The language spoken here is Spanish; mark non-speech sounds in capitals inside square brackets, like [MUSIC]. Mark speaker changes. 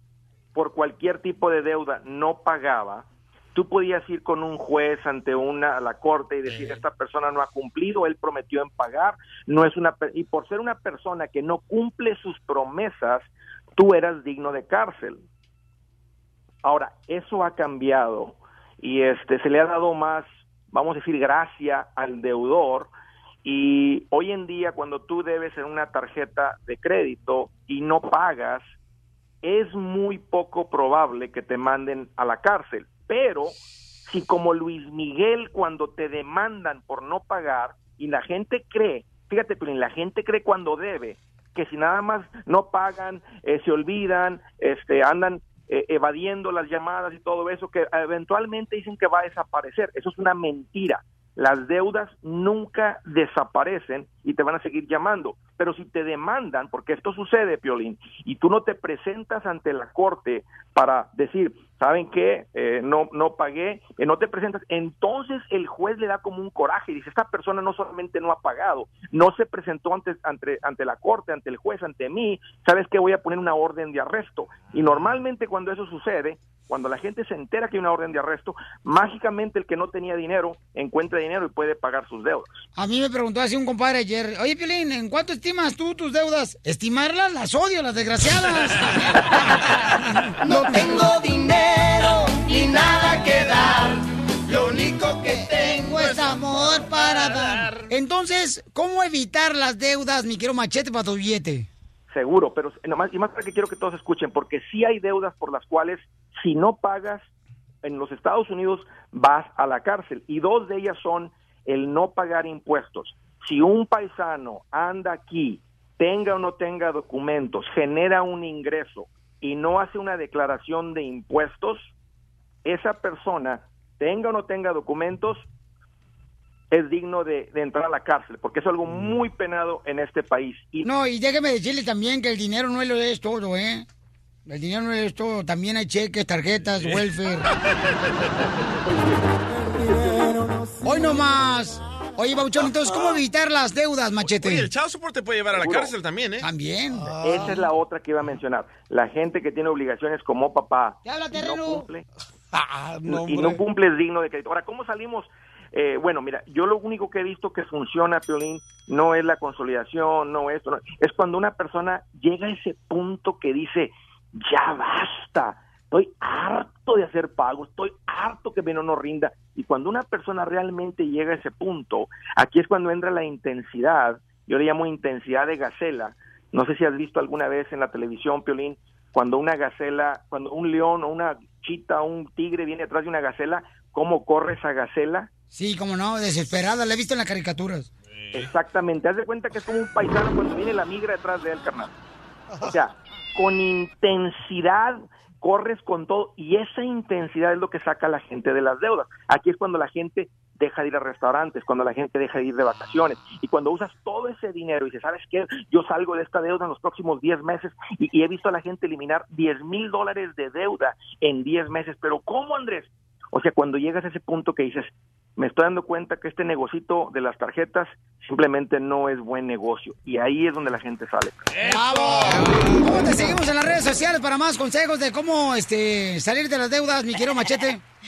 Speaker 1: por cualquier tipo de deuda, no pagaba, tú podías ir con un juez ante una a la corte y decir esta persona no ha cumplido, él prometió en pagar, no es una y por ser una persona que no cumple sus promesas, tú eras digno de cárcel. Ahora, eso ha cambiado y este se le ha dado más, vamos a decir, gracia al deudor y hoy en día cuando tú debes en una tarjeta de crédito y no pagas, es muy poco probable que te manden a la cárcel. Pero si como Luis Miguel cuando te demandan por no pagar y la gente cree, fíjate, Piolín, la gente cree cuando debe que si nada más no pagan, eh, se olvidan, este, andan eh, evadiendo las llamadas y todo eso, que eventualmente dicen que va a desaparecer. Eso es una mentira. Las deudas nunca desaparecen y te van a seguir llamando. Pero si te demandan, porque esto sucede, Piolín, y tú no te presentas ante la corte para decir, ¿saben qué? Eh, no, no pagué, eh, no te presentas, entonces el juez le da como un coraje y dice, esta persona no solamente no ha pagado, no se presentó ante, ante, ante la corte, ante el juez, ante mí, ¿sabes qué? Voy a poner una orden de arresto. Y normalmente cuando eso sucede, cuando la gente se entera que hay una orden de arresto, mágicamente el que no tenía dinero encuentra dinero y puede pagar sus deudas.
Speaker 2: A mí me preguntó así un compadre ayer, oye, Piolín, ¿en cuánto estimas tú tus deudas? Estimarlas, las odio, las desgraciadas. [LAUGHS] [LAUGHS]
Speaker 3: No tengo dinero ni nada que dar. Lo único que tengo
Speaker 2: es amor para dar. Entonces, ¿cómo evitar las deudas, mi quiero machete para tu billete?
Speaker 1: Seguro, pero nomás, y más para que quiero que todos escuchen, porque sí hay deudas por las cuales si no pagas en los Estados Unidos vas a la cárcel y dos de ellas son el no pagar impuestos. Si un paisano anda aquí, tenga o no tenga documentos, genera un ingreso y no hace una declaración de impuestos, esa persona, tenga o no tenga documentos, es digno de, de entrar a la cárcel, porque es algo muy penado en este país. Y
Speaker 2: No, y déjeme decirle también que el dinero no lo es todo, ¿eh? El dinero no es todo, también hay cheques, tarjetas, welfare. [LAUGHS] Hoy no más. Oye, Bauchón, entonces, ¿cómo evitar las deudas, machete?
Speaker 4: Oye, el child support te puede llevar a la
Speaker 1: Seguro.
Speaker 4: cárcel también, ¿eh?
Speaker 2: También.
Speaker 1: Esa es la otra que iba a mencionar. La gente que tiene obligaciones como papá
Speaker 2: ¡Te habla,
Speaker 1: y
Speaker 2: terreno!
Speaker 1: no cumple, [LAUGHS]
Speaker 5: Ah, no,
Speaker 1: y no
Speaker 5: hombre.
Speaker 1: cumple es digno de crédito. Ahora, ¿cómo salimos? Eh, bueno, mira, yo lo único que he visto que funciona, Piolín, no es la consolidación, no esto, no, es cuando una persona llega a ese punto que dice, ya basta, estoy harto de hacer pagos, estoy harto que mi no rinda. Y cuando una persona realmente llega a ese punto, aquí es cuando entra la intensidad, yo le llamo intensidad de gacela. No sé si has visto alguna vez en la televisión, Piolín, cuando una gacela, cuando un león o una chita o un tigre viene atrás de una gacela, ¿cómo corre esa gacela?
Speaker 2: Sí, como no, desesperada, la he visto en las caricaturas.
Speaker 1: Exactamente, haz de cuenta que es como un paisano cuando viene la migra detrás de él, carnal. O sea, con intensidad corres con todo y esa intensidad es lo que saca a la gente de las deudas. Aquí es cuando la gente deja de ir a restaurantes, cuando la gente deja de ir de vacaciones y cuando usas todo ese dinero y dices, ¿sabes qué? Yo salgo de esta deuda en los próximos 10 meses y, y he visto a la gente eliminar 10 mil dólares de deuda en 10 meses. Pero ¿cómo, Andrés? O sea, cuando llegas a ese punto que dices, me estoy dando cuenta que este negocito de las tarjetas simplemente no es buen negocio. Y ahí es donde la gente sale.
Speaker 2: ¡Bravo! ¿Cómo te seguimos en las redes sociales para más consejos de cómo este, salir de las deudas, mi querido Machete?